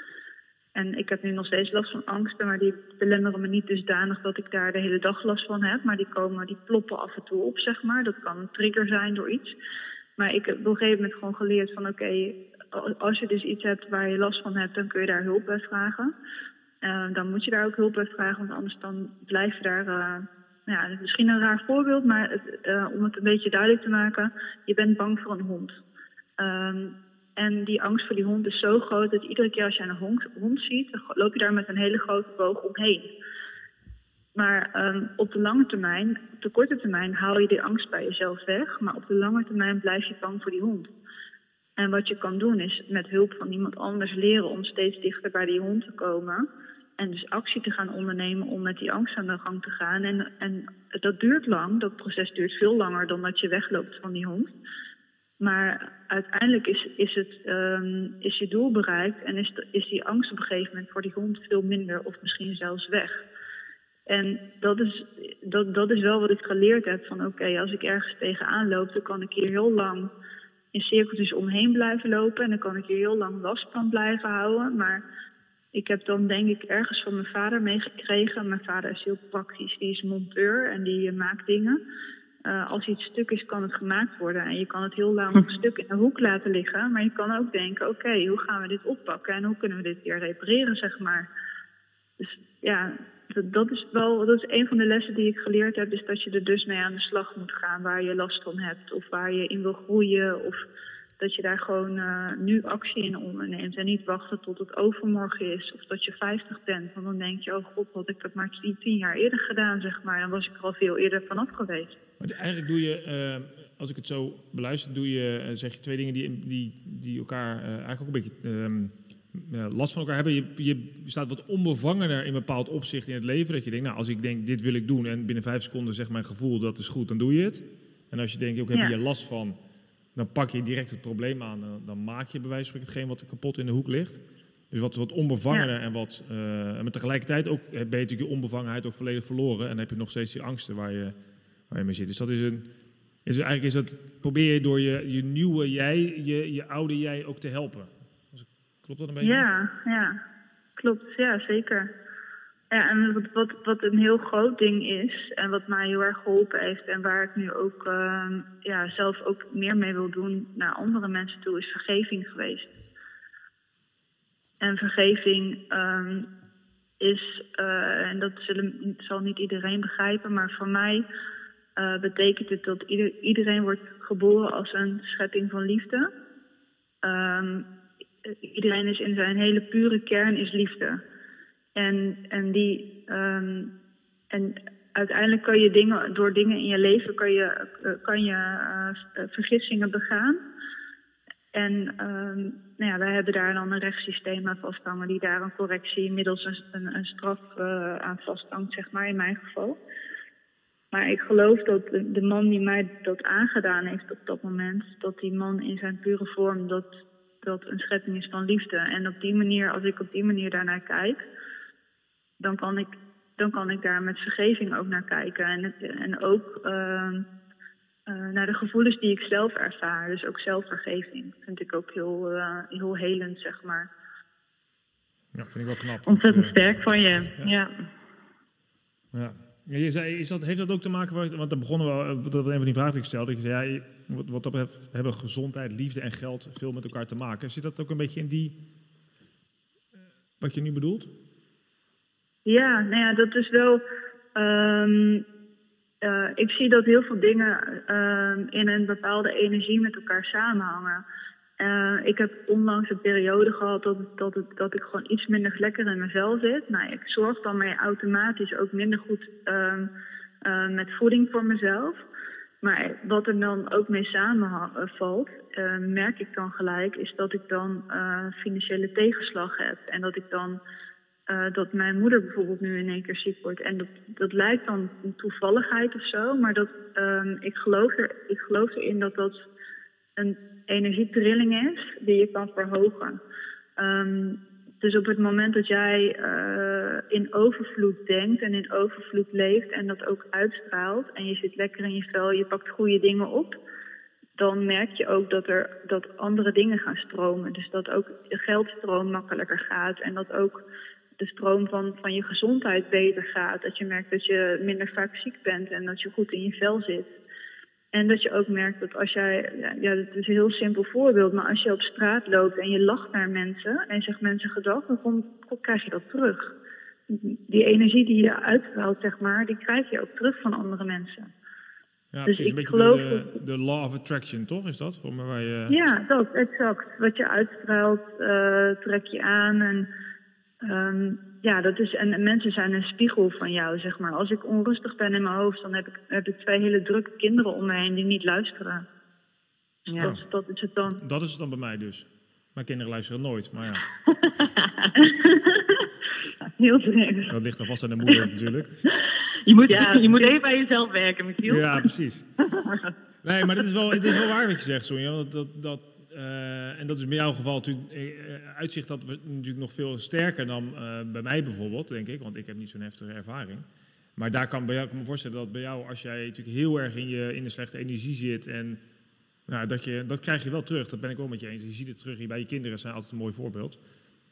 En ik heb nu nog steeds last van angsten, maar die belemmeren me niet dusdanig dat ik daar de hele dag last van heb. Maar die komen, die ploppen af en toe op, zeg maar. Dat kan een trigger zijn door iets. Maar ik heb op een gegeven moment gewoon geleerd van oké, als je dus iets hebt waar je last van hebt, dan kun je daar hulp bij vragen. Uh, dan moet je daar ook hulp bij vragen, want anders dan blijf je daar. Uh, ja, misschien een raar voorbeeld, maar het, uh, om het een beetje duidelijk te maken, je bent bang voor een hond. Um, en die angst voor die hond is zo groot dat iedere keer als je een hond, hond ziet, loop je daar met een hele grote boog omheen. Maar um, op de lange termijn, op de korte termijn, haal je die angst bij jezelf weg. Maar op de lange termijn blijf je bang voor die hond. En wat je kan doen is met hulp van iemand anders leren om steeds dichter bij die hond te komen. En dus actie te gaan ondernemen om met die angst aan de gang te gaan. En, en dat duurt lang, dat proces duurt veel langer dan dat je wegloopt van die hond. Maar uiteindelijk is, is, het, um, is je doel bereikt en is, is die angst op een gegeven moment voor die hond veel minder of misschien zelfs weg. En dat is, dat, dat is wel wat ik geleerd heb van oké, als ik ergens tegenaan loop, dan kan ik hier heel lang in cirkeltjes omheen blijven lopen en dan kan ik hier heel lang last van blijven houden. Maar ik heb dan denk ik ergens van mijn vader meegekregen. Mijn vader is heel praktisch, die is monteur en die maakt dingen. Uh, als iets stuk is, kan het gemaakt worden. En je kan het heel lang hm. stuk in de hoek laten liggen. Maar je kan ook denken, oké, hoe gaan we dit oppakken? En hoe kunnen we dit weer repareren, zeg maar. Dus ja, dat, dat, is wel dat is een van de lessen die ik geleerd heb. Is dat je er dus mee aan de slag moet gaan waar je last van hebt. Of waar je in wil groeien. Of dat je daar gewoon uh, nu actie in onderneemt. En niet wachten tot het overmorgen is. Of dat je 50 bent. Want dan denk je, oh god, had ik dat maar tien jaar eerder gedaan, zeg maar. Dan was ik er al veel eerder vanaf geweest. Maar eigenlijk doe je, uh, als ik het zo beluister, doe je, uh, zeg je twee dingen die, die, die elkaar eigenlijk ook een beetje um, last van elkaar hebben. Je, je staat wat onbevangener in bepaald opzicht in het leven. Dat je denkt, nou, als ik denk, dit wil ik doen. En binnen vijf seconden zegt mijn gevoel, dat is goed, dan doe je het. En als je denkt, ook heb je ja. last van dan pak je direct het probleem aan. Dan, dan maak je bij wijze van hetgeen wat er kapot in de hoek ligt. Dus wat, wat onbevangener en wat. Uh, maar tegelijkertijd ook, ben je natuurlijk je onbevangenheid ook volledig verloren. En heb je nog steeds die angsten waar je, waar je mee zit. Dus dat is een. Is eigenlijk is het, probeer je door je, je nieuwe jij, je, je oude jij ook te helpen. Klopt dat een beetje? Ja, ja. Klopt, ja, zeker. Ja, en wat, wat, wat een heel groot ding is en wat mij heel erg geholpen heeft en waar ik nu ook uh, ja, zelf ook meer mee wil doen naar andere mensen toe, is vergeving geweest. En vergeving um, is, uh, en dat zullen, zal niet iedereen begrijpen, maar voor mij uh, betekent het dat ieder, iedereen wordt geboren als een schepping van liefde. Um, iedereen is in zijn hele pure kern is liefde. En, en, die, um, en uiteindelijk kan je dingen, door dingen in je leven kan je, uh, kan je uh, vergissingen begaan. En um, nou ja, wij hebben daar dan een rechtssysteem aan vasthangen die daar een correctie middels een, een, straf aan vasthangt, zeg maar, in mijn geval. Maar ik geloof dat de, de, man die mij dat aangedaan heeft op dat moment, dat die man in zijn pure vorm, dat dat een schepping is van liefde. En op die manier, als ik op die manier daarnaar kijk, dan kan ik, dan kan ik daar met vergeving ook naar kijken. En, en ook uh, uh, naar de gevoelens die ik zelf ervaar. Dus ook zelfvergeving vind ik ook heel, uh, heel helend, zeg maar. Ja, vind ik wel knap. Ontzettend sterk van je, ja. ja. ja. Ja, je zei, is dat, heeft dat ook te maken, want daar begonnen we, dat was een van die vragen die ik stelde. Je zei, ja, wat, wat dat betreft hebben gezondheid, liefde en geld veel met elkaar te maken. Zit dat ook een beetje in die, wat je nu bedoelt? Ja, nou ja, dat is wel, um, uh, ik zie dat heel veel dingen uh, in een bepaalde energie met elkaar samenhangen. Uh, ik heb onlangs een periode gehad dat, dat, dat ik gewoon iets minder lekker in mijn vel zit. Nou, ik zorg dan mee automatisch ook minder goed uh, uh, met voeding voor mezelf. Maar wat er dan ook mee samenvalt, merk ik dan gelijk, is dat ik dan financiële tegenslag heb. En dat ik dan dat mijn moeder bijvoorbeeld nu in één keer ziek wordt. En dat, dat lijkt dan een toevalligheid of zo, maar dat, ehm, ik, geloof er, ik geloof erin dat dat een energietrilling is die je kan verhogen. Um, dus op het moment dat jij uh, in overvloed denkt en in overvloed leeft en dat ook uitstraalt en je zit lekker in je vel, je pakt goede dingen op, dan merk je ook dat er dat andere dingen gaan stromen. Dus dat ook de geldstroom makkelijker gaat en dat ook de stroom van, van je gezondheid beter gaat. Dat je merkt dat je minder vaak ziek bent en dat je goed in je vel zit. En dat je ook merkt dat als jij, ja, dat is een heel simpel voorbeeld, maar als je op straat loopt en je lacht naar mensen en zegt mensen gedag, dan krijg je dat terug. Die energie die je uitstraalt, zeg maar, die krijg je ook terug van andere mensen. Ja, dus precies. Ik een beetje de, de, law of attraction, toch? Is dat voor waar je... Ja, dat, exact. Wat je uitstraalt, uh, trek je aan en Um, ja, dat is, en mensen zijn een spiegel van jou, zeg maar. Als ik onrustig ben in mijn hoofd, dan heb ik, heb ik twee hele drukke kinderen om me heen die niet luisteren. Ja, oh. dat, is het dan. Dat is het dan bij mij dus. Mijn kinderen luisteren nooit, maar ja. Heel vreemd. Dat ligt dan vast aan de moeder natuurlijk. Je moet, ja. je moet even bij jezelf werken, Michiel. Ja, precies. Nee, maar het is wel, het is wel waar wat je zegt, Sonja. Dat, dat, dat, uh, en dat is in jouw geval natuurlijk, uh, uitzicht dat we natuurlijk nog veel sterker dan bij mij bijvoorbeeld, denk ik, want ik heb niet zo'n heftige ervaring. Maar daar kan, bij jou, kan me voorstellen dat bij jou, als jij natuurlijk heel erg in, je, in de slechte energie zit, en nou, dat, je, dat krijg je wel terug. Dat ben ik ook met je eens. Je ziet het terug hier bij je kinderen, zijn altijd een mooi voorbeeld.